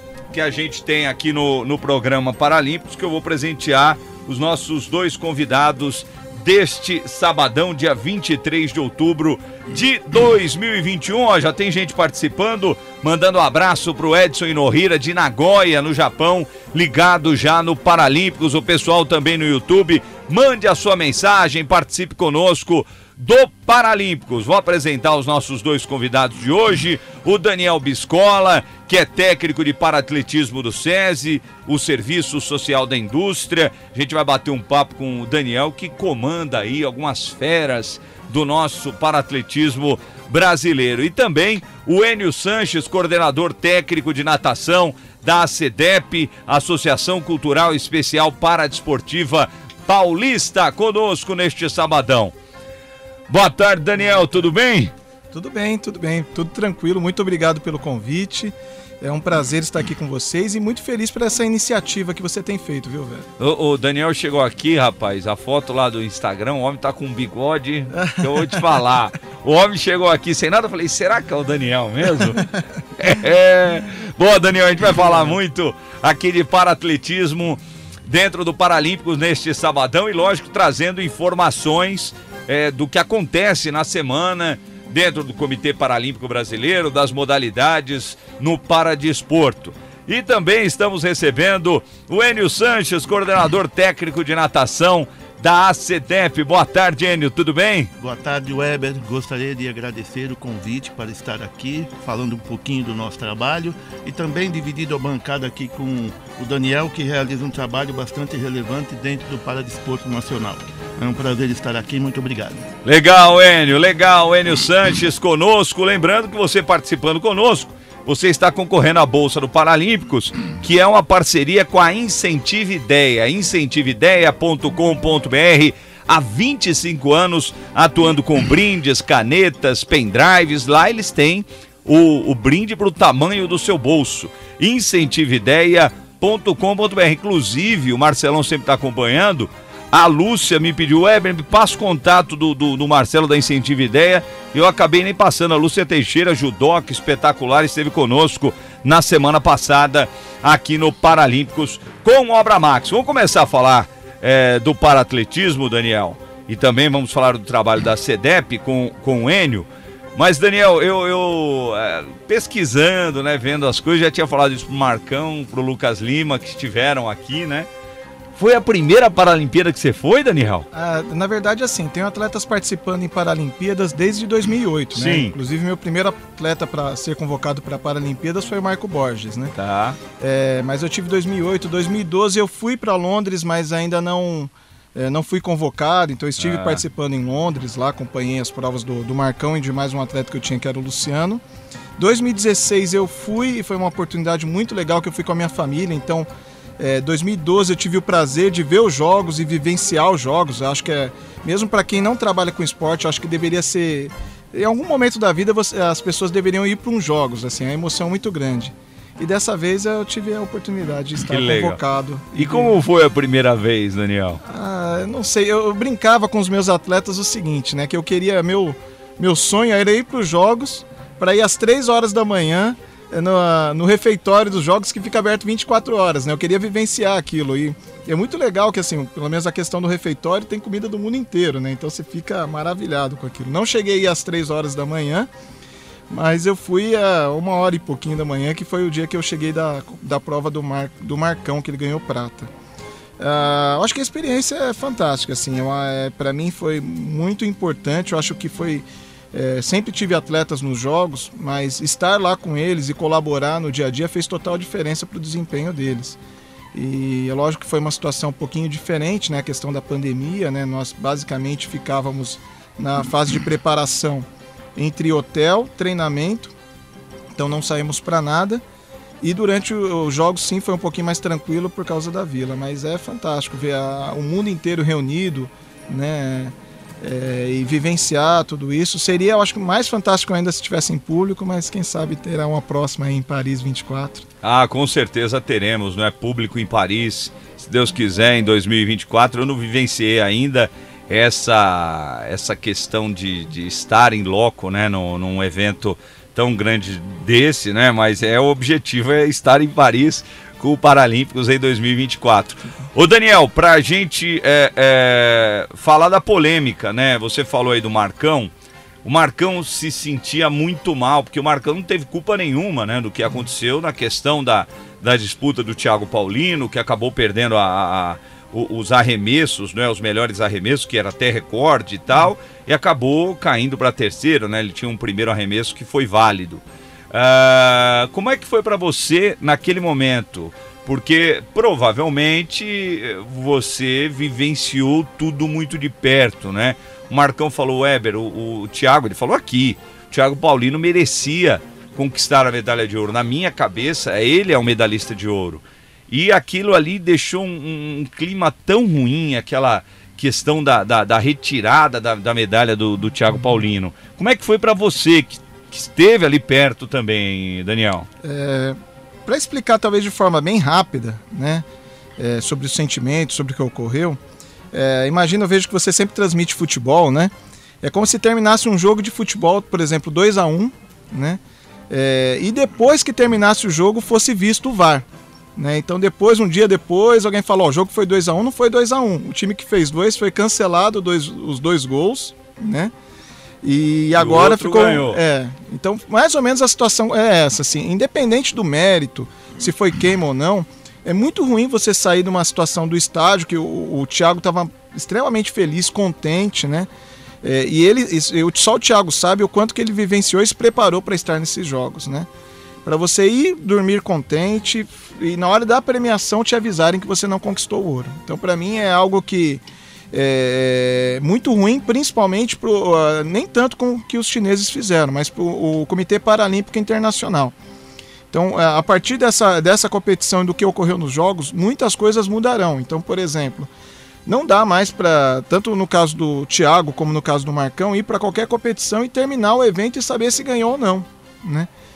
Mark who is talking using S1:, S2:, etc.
S1: que a gente tem aqui no, no programa Paralímpicos que eu vou presentear os nossos dois convidados deste sabadão, dia 23 de outubro de 2021. Ó, já tem gente participando, mandando um abraço pro Edson Inohira de Nagoya, no Japão, ligado já no Paralímpicos. O pessoal também no YouTube. Mande a sua mensagem, participe conosco do Paralímpicos. Vou apresentar os nossos dois convidados de hoje: o Daniel Biscola, que é técnico de paratletismo do SESI, o Serviço Social da Indústria. A gente vai bater um papo com o Daniel, que comanda aí algumas feras do nosso paratletismo brasileiro. E também o Enio Sanches, coordenador técnico de natação da ACDEP, Associação Cultural Especial Paradesportiva Paulista, conosco neste sabadão. Boa tarde, Daniel, tudo bem?
S2: Tudo bem, tudo bem, tudo tranquilo. Muito obrigado pelo convite. É um prazer estar aqui com vocês e muito feliz por essa iniciativa que você tem feito, viu, velho?
S1: O, o Daniel chegou aqui, rapaz, a foto lá do Instagram, o homem tá com um bigode, que eu vou te falar. O homem chegou aqui sem nada, eu falei, será que é o Daniel mesmo? é. Boa, Daniel, a gente vai falar muito aqui de paratletismo dentro do Paralímpicos neste sabadão e, lógico, trazendo informações é, do que acontece na semana dentro do Comitê Paralímpico Brasileiro, das modalidades no paradesporto. E também estamos recebendo o Enio Sanches, coordenador técnico de natação da ACDEP. Boa tarde, Enio, tudo bem?
S3: Boa tarde, Weber. Gostaria de agradecer o convite para estar aqui, falando um pouquinho do nosso trabalho e também dividido a bancada aqui com o Daniel, que realiza um trabalho bastante relevante dentro do Paradesporto Nacional. É um prazer estar aqui, muito obrigado.
S1: Legal, Enio, legal, Enio Sanches conosco. Lembrando que você participando conosco, você está concorrendo à Bolsa do Paralímpicos, que é uma parceria com a Incentive Ideia, incentiveideias.com.br. Há 25 anos atuando com brindes, canetas, pendrives. Lá eles têm o, o brinde para o tamanho do seu bolso. Incentiveideias.com.br. Inclusive, o Marcelão sempre está acompanhando. A Lúcia me pediu, Weber, me passa o contato do, do, do, Marcelo da Incentiva Ideia. Eu acabei nem passando. A Lúcia Teixeira, judoca espetacular, esteve conosco na semana passada aqui no Paralímpicos com Obra Max. Vamos começar a falar é, do paratletismo, Daniel. E também vamos falar do trabalho da CEDEP com, com o Enio. Mas, Daniel, eu, eu é, pesquisando, né, vendo as coisas, já tinha falado isso pro Marcão, pro Lucas Lima, que estiveram aqui, né? Foi a primeira Paralimpíada que você foi, Daniel?
S2: Ah, na verdade, assim, tenho atletas participando em Paralimpíadas desde 2008, né?
S1: Sim.
S2: Inclusive, meu primeiro atleta para ser convocado para Paralimpíadas foi o Marco Borges, né?
S1: Tá.
S2: É, mas eu tive 2008, 2012 eu fui para Londres, mas ainda não é, não fui convocado, então estive
S1: Ah.
S2: participando em Londres, lá acompanhei as provas do, do Marcão e de mais um atleta que eu tinha, que era o Luciano. 2016 eu fui e foi uma oportunidade muito legal que eu fui com a minha família, então é, 2012 eu tive o prazer de ver os jogos e vivenciar os jogos. Eu acho que é, mesmo para quem não trabalha com esporte, acho que deveria ser em algum momento da vida você- as pessoas deveriam ir para uns jogos, assim, a emoção é muito grande. E dessa vez eu tive a oportunidade de estar convocado.
S1: E como foi a primeira vez, Daniel?
S2: Ah, eu não sei, eu, brincava com os meus atletas o seguinte, né? Que eu queria, meu, meu sonho era ir para os jogos, para ir às 3 horas da manhã no, no refeitório dos jogos que fica aberto 24 horas, né? Eu queria vivenciar aquilo e é muito legal que, assim, pelo menos a questão do refeitório tem comida do mundo inteiro, né? Então você fica maravilhado com aquilo. Não cheguei às 3 horas da manhã, mas eu fui a uma hora e pouquinho da manhã, que foi o dia que eu cheguei da, da prova do, Mar, do Marcão, que ele ganhou prata. Ah, eu acho que a experiência é fantástica, assim, é, para mim foi muito importante, eu acho que foi... é, sempre tive atletas nos jogos, mas estar lá com eles e colaborar no dia a dia fez total diferença para o desempenho deles. E é lógico que foi uma situação um pouquinho diferente, né? A questão da pandemia, né? Nós basicamente ficávamos na fase de preparação entre hotel, treinamento, então não saímos para nada. E durante os jogos, sim, foi um pouquinho mais tranquilo por causa da vila, mas é fantástico ver a- o mundo inteiro reunido, né? É, e vivenciar tudo isso. Seria, eu acho mais fantástico ainda se tivesse em público, mas quem sabe terá uma próxima em Paris 24.
S1: Ah, com certeza teremos, não é? Público em Paris, se Deus quiser, em 2024. Eu não vivenciei ainda essa, essa questão de, de estar em loco, né? Num, num evento tão grande desse, né? Mas é o objetivo é estar em Paris o Paralímpicos em 2024. Ô Daniel, pra gente é, é, falar da polêmica, né? Você falou aí do Marcão. O Marcão se sentia muito mal, porque o Marcão não teve culpa nenhuma, né, do que aconteceu na questão da, da disputa do Thiago Paulino, que acabou perdendo a, a- os arremessos, né, os melhores arremessos, que era até recorde e tal, e acabou caindo para terceiro, né? Ele tinha um primeiro arremesso que foi válido. Ah, como é que foi para você naquele momento? Porque provavelmente você vivenciou tudo muito de perto, né? O Marcão falou, Weber, o, o Thiago, ele falou aqui, o Thiago Paulino merecia conquistar a medalha de ouro. Na minha cabeça, ele é o medalhista de ouro. E aquilo ali deixou um, um clima tão ruim, aquela questão da, da, da retirada da, da medalha do, do Thiago Paulino. Como é que foi para você, que, que esteve ali perto também, Daniel?
S2: Para explicar talvez de forma bem rápida, né, é, sobre os sentimentos, sobre o que ocorreu, é, imagina, eu vejo que você sempre transmite futebol, né? É como se terminasse um jogo de futebol, por exemplo, 2 a 1 né? É, e depois que terminasse o jogo fosse visto o VAR. Né? Então depois, um dia depois, alguém falou, ó, o jogo foi 2 a 1 não foi 2 a 1 O time que fez dois foi cancelado dois, os dois gols, né? E agora ficou.
S1: ganhou.
S2: É. Então, mais ou menos a situação é essa, assim. Independente do mérito, se foi queima ou não, é muito ruim você sair de uma situação do estádio que o, o Thiago estava extremamente feliz, contente, né? É, e ele, só o Thiago sabe o quanto que ele vivenciou e se preparou para estar nesses jogos, né? Para você ir dormir contente e na hora da premiação te avisarem que você não conquistou o ouro. Então, para mim é algo que é muito ruim, principalmente pro, ah, nem tanto com o que os chineses fizeram, mas para o Comitê Paralímpico Internacional. Então, a a partir dessa, dessa competição e do que ocorreu nos jogos, muitas coisas mudarão. Então, por exemplo, não dá mais para, tanto no caso do Thiago como no caso do Marcão, ir para qualquer competição e terminar o evento e saber se ganhou ou não. Né?